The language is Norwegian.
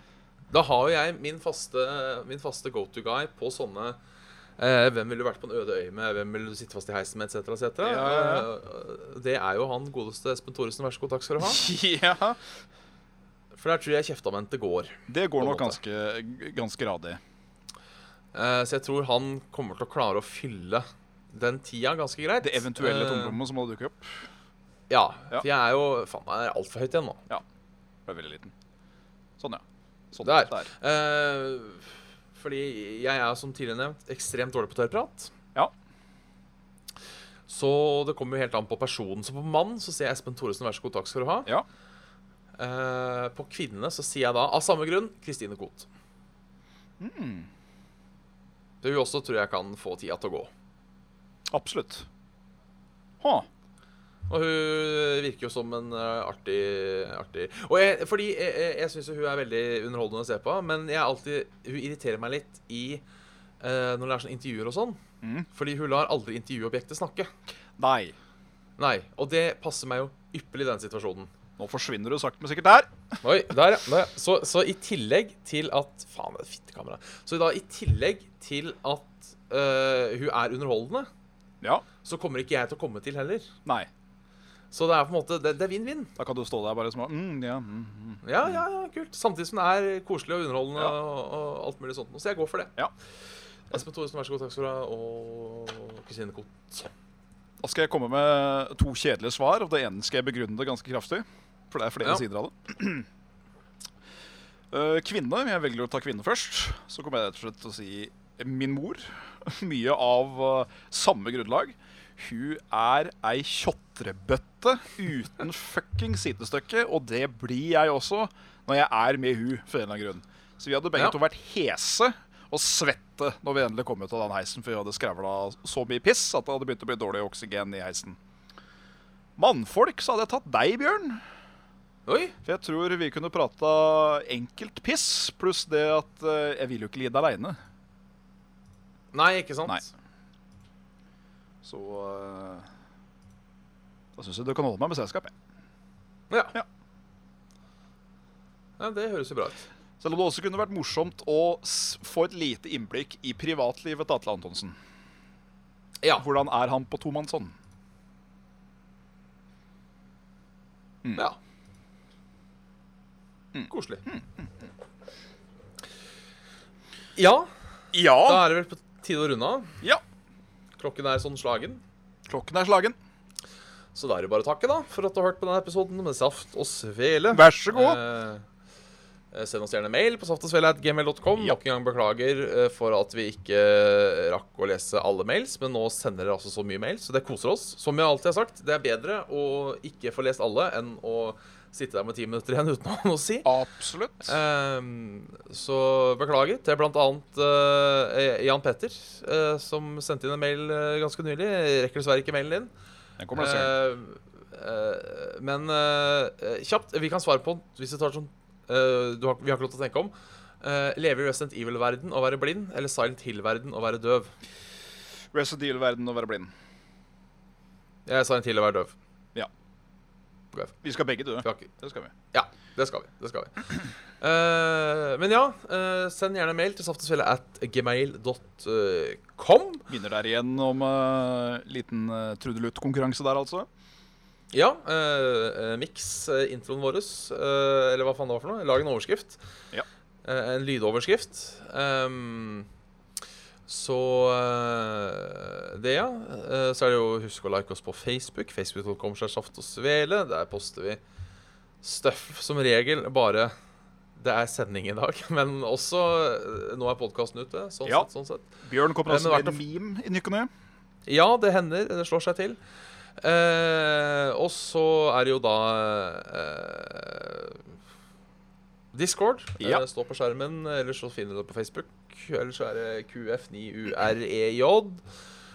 Da har jo jeg min faste, min faste go-to-guy på sånne eh, Hvem ville du vært på en øde øy med, hvem ville du sitte fast i heisen med, etc., etc. Ja, ja, ja. Eh, det er jo han godeste Espen Thoresen, vær så god, takk skal du ha. ja. For der tror jeg kjeftamentet går. Det går På en nok måte. ganske, ganske radig. Eh, så jeg tror han kommer til å klare å fylle den tida ganske greit. Det eventuelle Eh, tomrommet som hadde dukket opp, Ja. Ja. For jeg er jo faen meg altfor høyt igjen nå. ble veldig liten. Sånn, ja. Sånn, Der. Eh, fordi jeg er, som tidligere nevnt, ekstremt dårlig på tørrprat. Ja. Så det kommer jo helt an på personen. Så på mann så sier jeg Espen Thoresen, vær så god, takk skal du ha. Ja. Eh, på kvinnene så sier jeg da, av samme grunn, Kristine Koht. Mm, Det vil også tror jeg kan få tida til å gå. absolutt. Ha. Og hun virker jo som en eh, artig, artig Og jeg, Fordi jeg, jeg, jeg syns hun er veldig underholdende å se på, men jeg er alltid, hun irriterer meg litt i eh, når det er sånne intervjuer og sånn. Mm. Fordi hun lar aldri intervjuobjektet snakke. Nei. Nei, og det passer meg jo ypperlig i den situasjonen. Nå forsvinner du sakte, men sikkert der. Oi, der, ja. Der, ja. Så, så i tillegg til at Faen, det er fittekamera. Så da, i tillegg til at øh, hun er underholdende, Ja. så kommer ikke jeg til å komme til heller. Nei. Så det er på en måte, det, det er vinn-vinn. Da kan du stå der bare som mm, ja, mm, mm. Ja, ja, ja, kult. Samtidig som det er koselig og underholdende Ja. og, og alt mulig sånt. Så jeg går for det. Ja. Espen Thoresen, vær så god. Takk skal du ha. Og Kristine Koht. Da skal jeg komme med to kjedelige svar, og det ene skal jeg begrunne det ganske kraftig. For det er flere Ja. sider av det. Eh, Kvinne. Jeg velger å ta kvinne først. Så kommer jeg rett og slett til å si eh, min mor. Mye av eh, samme grunnlag. Hun er ei tjotrebøtte uten fucking sidestykke, og det blir jeg også når jeg er med hun, for en eller annen grunn. Så vi hadde begge Ja. to vært hese og svette når vi endelig kom ut av den heisen, for vi hadde skravla så mye piss at det hadde begynt å bli dårlig oksygen i heisen. Mannfolk, så hadde jeg tatt deg, Bjørn. Oi! For jeg tror vi kunne prata enkelt piss, pluss det at eh, jeg vil jo ikke lide aleine. Nei, ikke sant? Nei. Så eh, da syns jeg du kan holde meg med selskap. jeg. Ja. Ja. Ja, Det høres jo bra ut. Selv om det også kunne vært morsomt å s få et lite innblikk i privatlivet til Atle Antonsen. Ja. Hvordan er han på tomannshånd? Mm. ja. Koselig. Mm, Ja, da Ja. er det vel på tide å runde av. ja! Klokken er sånn slagen. Klokken er slagen. Så da er det bare å takke da, for at du har hørt på denne episoden med Saft og Svele. Vær så god. Eh, eh, send oss gjerne mail på saftogsvele.gmail.com. Ja. Nok en gang beklager eh, for at vi ikke eh, rakk å lese alle mails, men nå sender dere altså så mye mail, så det koser oss. Som jeg alltid har sagt, det er bedre å ikke få lest alle enn å sitte der med ti minutter igjen uten å ha noe å si. Absolutt. Ehm, så beklager til blant annet eh, Jan Petter, eh, som sendte inn en mail eh, ganske nylig. Jeg Rekker dessverre ikke mailen din. Den kommer det selv. Eh, eh, men eh, kjapt, vi kan svare på den hvis vi tar sånn eh, du har, Vi har ikke lov til å tenke om. Eh, leve i Resident Evil-verden og være blind, eller Silent Hill-verden og være døv? Rest of deal-verden å være blind. Jeg er Silent Hill og være døv. Vi skal begge dø. Vi har ikke, Det skal vi. ja, det skal vi. Det skal vi. Eh, men ja, eh, send gjerne mail til saftesfjellet at eh, gmail.com. Minner der igjen om eh, liten eh, trudelutt-konkurranse der, altså. Ja, uh, miks eh, introen vår, eh, eller hva faen det var for noe. Lag en overskrift. Ja. Eh, en lydoverskrift. Ehm, så eh, det, ja. Eh, så er det jo husk å like oss på Facebook. Facebook.com slash saft og svele. Der poster vi stuff som regel bare det er sending i dag, men også eh, Nå er podkasten ute. Sånn Ja. sett, sånn sett. Bjørn kommer Eh, men også med hvert en meme i ny og ne. Ja, det hender. Det slår seg til. Eh, og så er det jo da eh, Discord. Eh, Ja. Stå på skjermen, eller så finner du det på Facebook. Eller så er det QF9UREJ. E